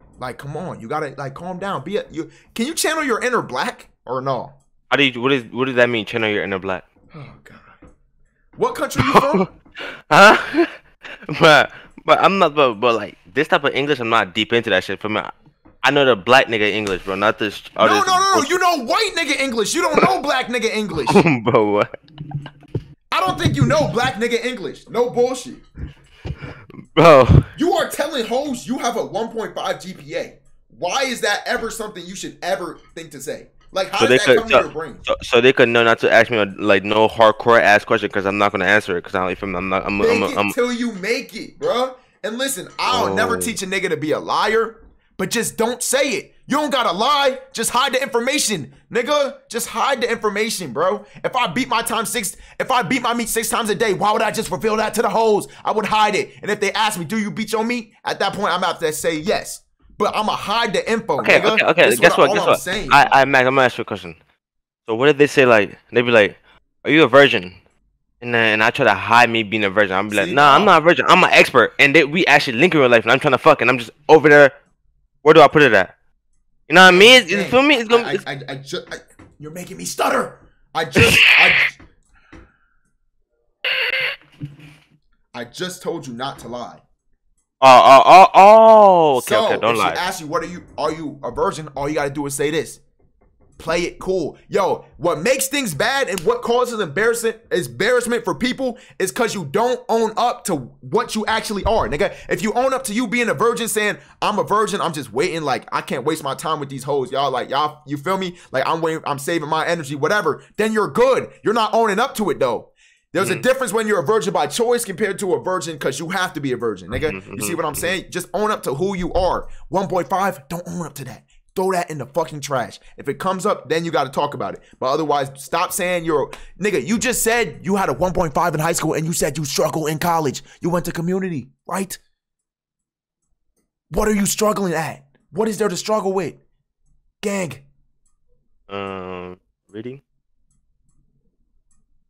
Like, come on, you gotta like calm down. Be a you. Can you channel your inner black or no? How do you, what, is, what does that mean, channel your inner black? Oh God. What country you from? huh? but but I'm not but, but like this type of English I'm not deep into that shit. For me, I know the black nigga English, bro, not this. no, no, no, no. You know white nigga English. You don't know black nigga English. bro, what? I don't think you know black nigga English. No bullshit. Bro, You are telling hoes you have a 1.5 GPA. Why is that ever something you should ever think to say? Like, how So does they that could- come to your brain? so, so they could know not to ask me a, like no hardcore ass question because I'm not gonna answer it because I'm, I'm, I'm not I'm, Make I'm, it I'm, till you make it, bro. And listen, I'll Oh. never teach a nigga to be a liar, but just don't say it. You don't gotta lie. Just hide the information, nigga. Just hide the information, bro. If I beat my time six, if I beat my meat six times a day, why would I just reveal that to the hoes? I would hide it. And if they ask me, "Do you beat your meat?" At that point, I'm about to say yes. But I'ma hide the info, okay, nigga. okay, okay. This Guess what? all Guess I'm what? saying. I, I, Mac, I'm gonna ask you a question. So what did they say like they be like, "Are you a virgin?" And then and I try to hide me being a virgin. I'm be like, See, "Nah, I'm not a virgin. I'm an expert." And they, we actually link in real life, and I'm trying to fuck, and I'm just over there. Where do I put it at? You know what I mean? It's, feel me? It's gonna. I, I, I just, I, you're making me stutter. I just, I, I just told you not to lie. Oh, oh, oh, oh. Okay, so okay. Don't if lie. she asks you, "What are you? Are you a virgin?" All you gotta do is say this. Play it cool, yo. What makes things bad and what causes embarrassment embarrassment for people is because you don't own up to what you actually are, nigga. If you own up to you being a virgin, saying I'm a virgin, I'm just waiting. Like I can't waste my time with these hoes, y'all. Like y'all, you feel me? Like I'm waiting, I'm saving my energy, whatever. Then you're good. You're not owning up to it though. There's a mm-hmm. difference when you're a virgin by choice compared to a virgin because you have to be a virgin, nigga. Mm-hmm, you see mm-hmm, what I'm saying? Just own up to who you are. 1.5, don't own up to that. Throw that in the fucking trash. If it comes up, then you got to talk about it. But otherwise, stop saying you're nigga. You just said you had a 1.5 in high school and you said you struggle in college. You went to community, right? What are you struggling at? What is there to struggle with? Gang. Um, reading.